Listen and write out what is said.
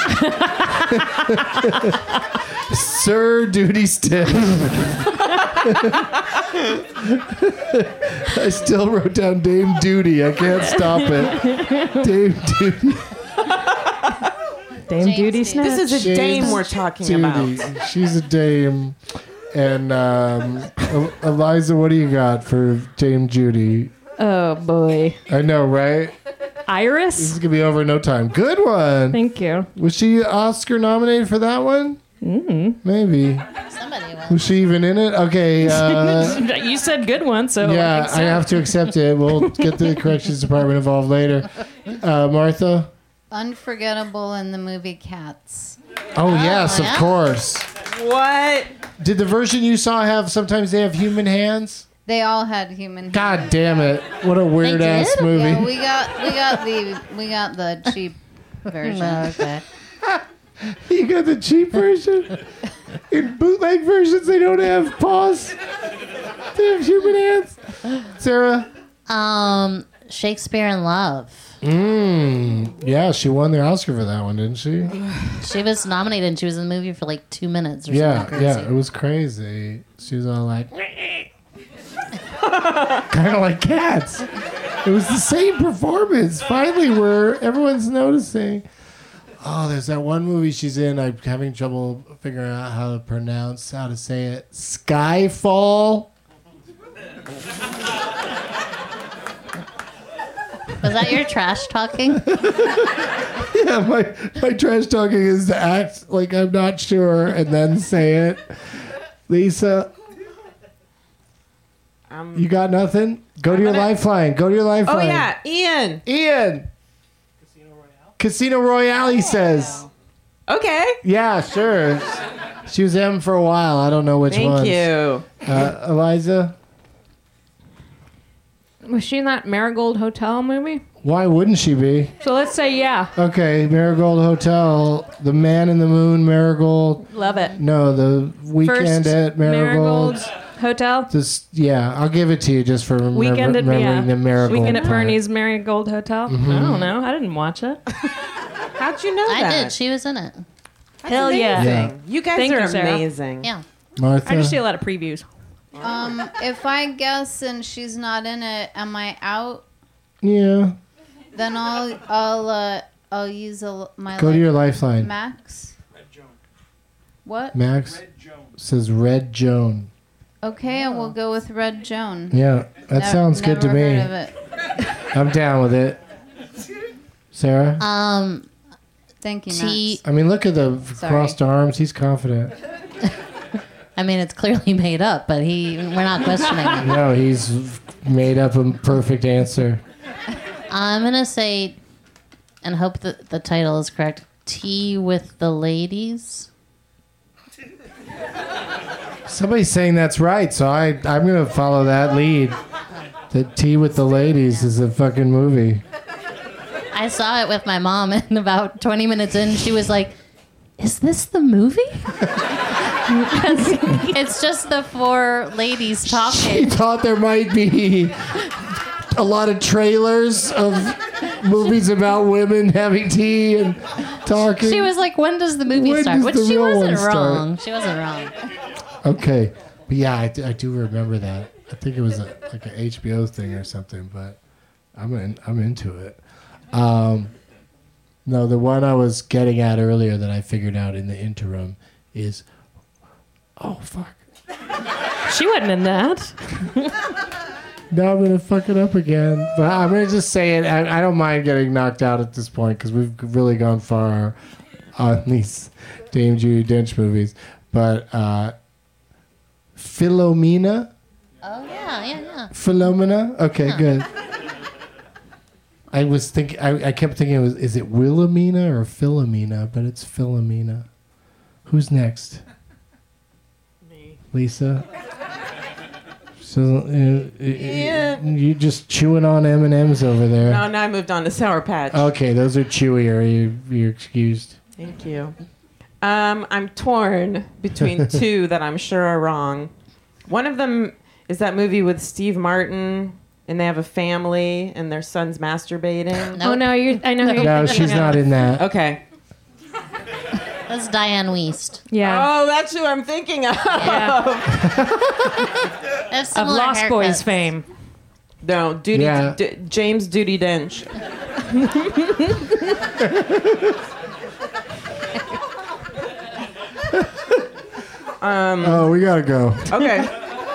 Sir Duty Stench. I still wrote down Dame Duty. I can't stop it. Dame Duty. Dame Duty Snatch. This is a dame we're talking Duty. about. She's a dame. And um, El- Eliza, what do you got for Dame Judy? Oh boy. I know, right? This Iris. is gonna be over in no time. Good one. Thank you. Was she Oscar nominated for that one? Mm-hmm. Maybe. Somebody Was she even in it? Okay. Uh, you said good one, so I, yeah, think so. I have to accept it. We'll get the corrections department involved later. Uh, Martha. Unforgettable in the movie Cats. Oh yes, of yeah. course. What? Did the version you saw have? Sometimes they have human hands. They all had human. God damn it! What a weird ass movie. Yeah, we got we got the we got the cheap version. okay. You got the cheap version. In bootleg versions, they don't have paws. They have human hands. Sarah? Um, Shakespeare in Love. Mm, yeah, she won the Oscar for that one, didn't she? She was nominated and she was in the movie for like two minutes or Yeah, something. yeah, crazy. it was crazy. She was all like, kind of like cats. It was the same performance. Finally, where everyone's noticing. Oh, there's that one movie she's in. I'm having trouble figuring out how to pronounce, how to say it. Skyfall. Was that your trash talking? yeah, my my trash talking is to act like I'm not sure and then say it. Lisa, you got nothing. Go to your lifeline. Go to your lifeline. Um, Oh yeah, Ian. Ian. Casino Royale. He says. Okay. Yeah, sure. She was M for a while. I don't know which Thank ones. you. uh, Eliza. Was she in that Marigold Hotel movie? Why wouldn't she be? So let's say yeah. Okay, Marigold Hotel, The Man in the Moon, Marigold. Love it. No, the weekend First at Marigold Marigold's. Hotel. Just yeah, I'll give it to you just for remem- Weekend at remembering yeah. the Marigold. Weekend at part. Bernie's Marigold Hotel. I Mhm. don't know. I didn't watch it. How'd you know I that? did. She was in it. Hell yeah. amazing. You guys Thank are you, Sarah. amazing. Yeah. Martha. I just see a lot of previews. Um, if I guess and she's not in it, am I out? Yeah, Then I'll I'll uh, I'll use a, l- my Go to li- your lifeline. Max. What? Max says Red Joan. Okay, and we'll go with Red Joan. Yeah, that Nev- sounds good to never me. heard of it. I'm down with it. Sarah. Um, Thank you, She, I mean, look at the Sorry. crossed arms. He's confident. I mean, it's clearly made up, but he, we're not questioning it. no, he's made up a perfect answer. I'm gonna say, and hope that the title is correct. Tea with the ladies. Somebody's saying that's right, so I I'm gonna follow that lead. That tea with the ladies is a fucking movie. I saw it with my mom, and about 20 minutes in, she was like, "Is this the movie?" 'Cause it's just the four ladies She talking. thought there might be a lot of trailers of movies about women having tea and talking. She was like, "When does the movie When start?" does Which the she real wasn't one start? wrong. She wasn't wrong. okay, but yeah, I, do- I do remember that. I think it was a, like an HBO thing or something, but I'm in, I'm into it. Um, no, the one I was getting at earlier that I figured out in the interim is oh fuck. She wasn't in that. Now I'm gonna fuck it up again, but I'm gonna just say it. I, I don't mind getting knocked out at this point because we've really gone far on these Dame Judy Dench movies. But uh, Philomena, Oh yeah, yeah, yeah. Philomena. Okay, good. I was thinking. I, I kept thinking it was. Is it Wilhelmina or Philomena? But it's Philomena. Who's next? Me. Lisa. So uh, Yeah. you just chewing on M and M's over there. No, now I moved on to Sour Patch. Okay, those are chewier. You, you're excused. Thank you. Um, I'm torn between two that I'm sure are wrong. One of them is that movie with Steve Martin, and they have a family, and their son's masturbating. Oh no, you. I know. who you're No, thinking she's of. not in that. Okay. That's Diane Weist. Yeah. Oh, that's who I'm thinking of. They have of similar Lost haircuts. Boys fame. No, Duty Yeah. D- James Duty Dench. oh, we gotta go. Okay.